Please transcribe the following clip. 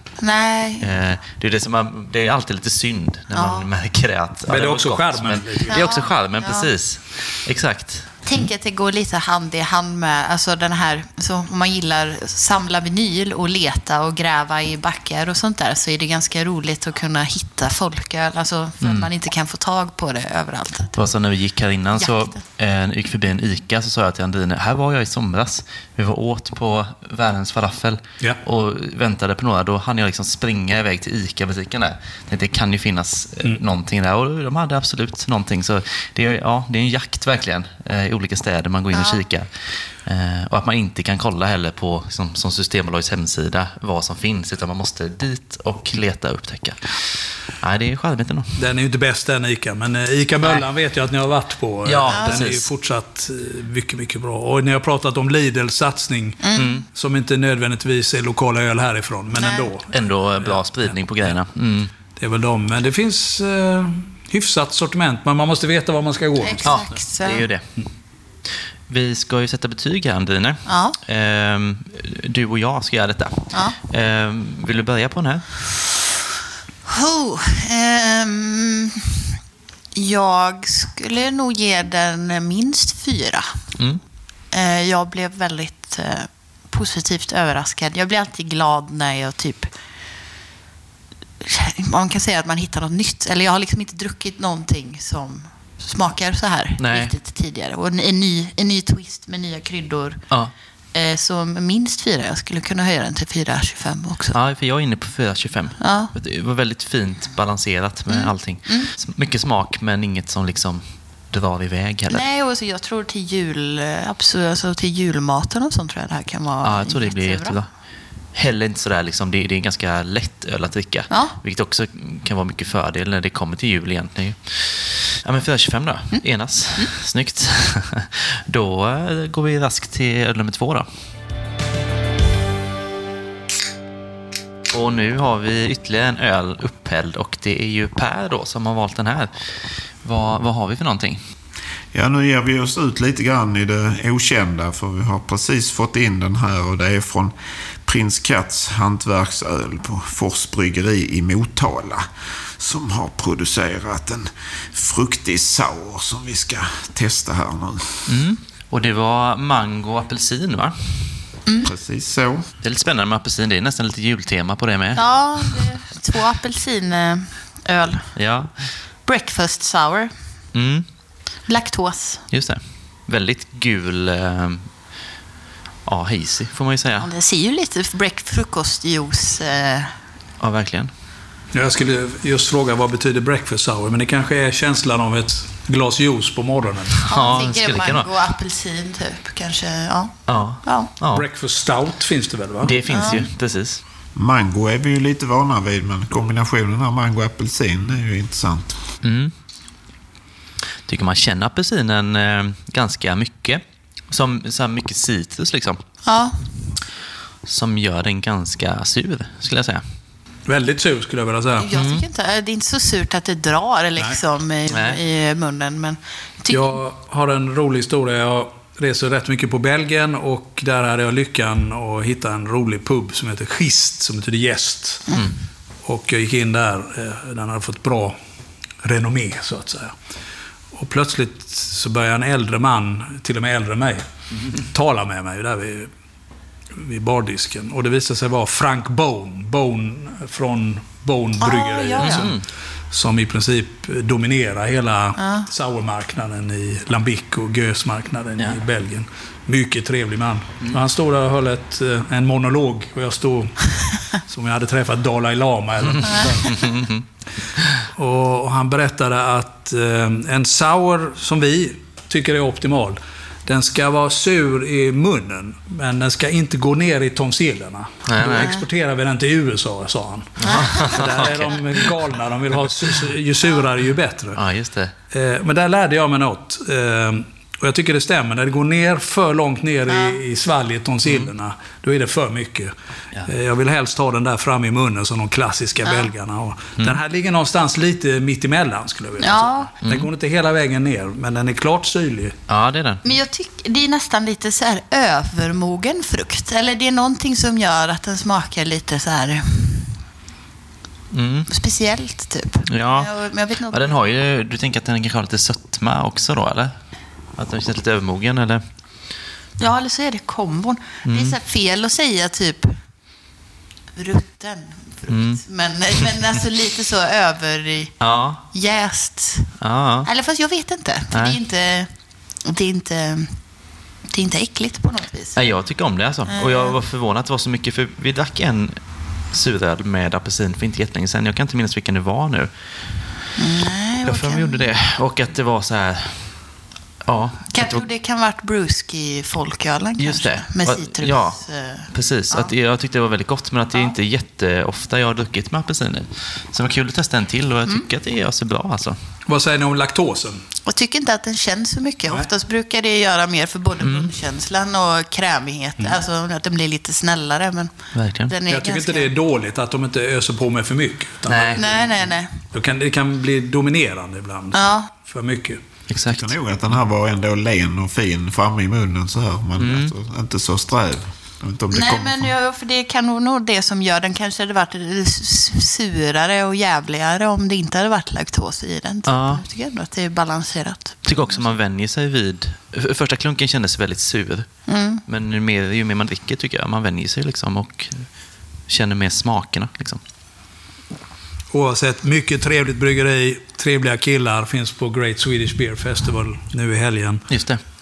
Nej. Eh, Det är, det, som man, det är alltid lite synd när Ja. man märker det. Att, Men det är också gott, charmen grann. Det är också charmen, Ja. precis. Exakt. Tänk att det går lite hand i hand med, alltså den här, så om man gillar samla vinyl och leta och gräva i backar och sånt där så är det ganska roligt att kunna hitta folköl, alltså för att man inte kan få tag på det överallt. Det var så när vi gick här innan, så Jakten. eh, gick förbi en ICA, så sa jag till Andine, här var jag i somras. Vi var åt på världens falafel Ja. och väntade på några. Då hann jag liksom springa iväg till ICA-butiken där. Tänkte, Det kan ju finnas eh, någonting där och de hade absolut någonting. Så det är, ja, det är en jakt verkligen eh, i olika städer man går in och Ja. kikar. Eh, och att man inte kan kolla heller på, som, som Systembolagets hemsida, vad som finns, utan man måste dit och leta och upptäcka. Nej, det är charmigt ändå. Den är ju inte bäst den ICA, men eh, ICA Möllan vet jag att ni har varit på. Ja, den är ju precis. fortsatt eh, mycket, mycket bra. Och ni har pratat om Lidls satsning, som inte nödvändigtvis är lokala öl härifrån, men Nej. ändå. Ändå bra spridning på grejerna. Mm. Det är väl de. Men det finns eh, hyfsat sortiment, men man måste veta var man ska gå. Exakt. Ja, det är ju det. Vi ska ju sätta betyg här, Andine. Ja. Ehm, du och jag ska göra detta. Ja. Ehm, vill du börja på den här? Oh, ehm, jag skulle nog ge den minst fyra. Mm. Eh, jag blev väldigt eh, positivt överraskad. Jag blir alltid glad när jag typ... Man kan säga att man hittar något nytt. Eller jag har liksom inte druckit någonting som smakar så här Nej. riktigt tidigare. Och en, en, ny, en ny twist med nya kryddor. Ja. Eh, så minst fyra. Jag skulle kunna höja den till 4,25 också. ja, för jag är inne på 4,25. Ja. Det var väldigt fint balanserat med allting. S- Mycket smak, men inget som liksom drar iväg heller. Nej, och så jag tror till jul, eh, absolut, alltså till julmaten och sånt tror jag det här kan vara Ja, jag tror det blir jättebra. Heller inte sådär, liksom, det, det är en ganska lätt öl att dricka. Ja. Vilket också kan vara mycket fördel när det kommer till jul egentligen. Ja, men 4,25 då. Mm. Enas. Snyggt. då eh, går vi raskt till öl nummer två då. Och nu har vi ytterligare en öl upphälld och det är ju Per då som har valt den här. Vad, vad har vi för någonting? Ja, nu ger vi oss ut lite grann i det okända för vi har precis fått in den här och det är från Prins Katz hantverksöl på Fors bryggeri i Motala. som har producerat en fruktig sour som vi ska testa här nu. Mm. Och det var mango och apelsin, va? Precis så. Det är lite spännande med apelsin. Det är nästan lite jultema på det med. Ja, det är två apelsinöl. Ja. Breakfast sour. Mm. Laktos. Just det. Väldigt gul... Eh, ja, hazy får man ju Ja, säga. det ser ju lite frukostjuice. Eh. Ja, verkligen. Jag skulle just fråga vad betyder breakfast sour, men det kanske är känslan av ett glas juice på morgonen. Ja, tänker skulle mango och apelsin typ. Kanske, ja. Ja. ja. ja. Breakfast stout finns det väl? va? Det finns ju, precis. Mango är vi ju lite vana vid, men kombinationen av mango och apelsin är ju intressant. Mm. Tycker man känner apelsinen eh, ganska mycket. Som så här mycket citrus liksom. ja. Som gör den ganska sur, skulle jag säga. Väldigt sur skulle jag vilja säga. Jag tycker inte, det är inte så surt att det drar liksom i, Nej. i munnen. Men jag tycker, Jag har en rolig historia. Jag reser rätt mycket på Belgien och där hade jag lyckan att hitta en rolig pub som heter Schist, som betyder gäst. Och jag gick in där. eh, Den hade fått bra renommé, så att säga. Och plötsligt så börjar en äldre man, till och med äldre än mig, tala med mig där vid, vid bardisken. Och det visade sig vara Frank Bone. Bone från Bone Ah, Bryggeri. ja, ja. som- Som i princip dominerar hela sourmarknaden i Lambic och Gösmarknaden Ja. i Belgien. Mycket trevlig man. Och Han stod där och höll ett, eh, en monolog och jag stod som jag hade träffat Dalai Lama eller och, han berättade att eh, en sour som vi tycker är optimal, den ska vara sur i munnen, men den ska inte gå ner i tonsillerna. Nej, Då nej. exporterar vi den till USA, sa han. Där är de galna. De vill ha ju surare ju bättre. Ja, just det. Eh, Men där lärde jag mig något. Och jag tycker det stämmer. När det går ner för långt ner i, i svalget, tonsillerna, då är det för mycket. Eh, Jag vill helst ha den där fram i munnen som de klassiska belgarna har. Den här ligger någonstans lite mittemellan, skulle jag vilja Ja. säga. Den går inte hela vägen ner, men den är klart syrlig. Ja, det är den. Men jag tycker det är nästan lite så här övermogen frukt. Eller det är någonting som gör att den smakar lite så här Mm. speciellt typ. Ja. Jag, men jag vet inte. ja, den har ju... Du tänker att den kanske har lite sötma också då, eller? Att den känns lite övermogen, eller? Ja, eller så är det kombon. Det är Mm. så fel att säga typ rutten frukt. Mm. Men, men alltså lite så överjäst. Ja. Ja. Eller fast jag vet inte. Det är inte, det är inte, det är inte äckligt på något vis. Nej, jag tycker om det alltså. Och jag var förvånad att det var så mycket, för vi drack en suröl med apelsin för inte jättelänge sedan. Jag kan inte minnas vilken det var nu. Nej, Jag för mig kan- gjorde det. Och att det var så här... Ja. Jag det tror det kan varit brewski folkölen Just kanske. det. Med citrus. ja. eh, precis. Ja. Att jag tyckte det var väldigt gott, men att det är Ja. inte jätteofta jag har druckit med apelsin i. Så det var kul att testa en till och jag Mm. tycker att det gör sig bra alltså. Vad säger ni om laktosen? Jag tycker inte att den känns så mycket. Nej. Oftast brukar det göra mer för både Mm. munkänslan och krämighet. Alltså att den blir lite snällare. Men Verkligen. den är Jag tycker ganska... inte det är dåligt att de inte öser på med för mycket. Utan Nej. Nej, nej, nej. då kan, det kan bli dominerande ibland. Ja. För mycket. Exakt. Jag tycker nog att den här var ändå len och fin framme i munnen så här. Men alltså, inte så sträv. Nej, men jag, för det kan nog nog det som gör den kanske hade varit surare och jävligare om det inte hade varit laktos i den. Typ. Ja. Jag tycker ändå att det är balanserat. Jag tycker också man vänjer sig vid... för- Första klunken kändes väldigt sur. Mm. Men ju mer, ju mer man dricker tycker jag, man vänjer sig liksom och känner mer smakerna. Liksom. Oavsett, mycket trevligt bryggeri, trevliga killar, finns på Great Swedish Beer Festival nu i helgen. Just det.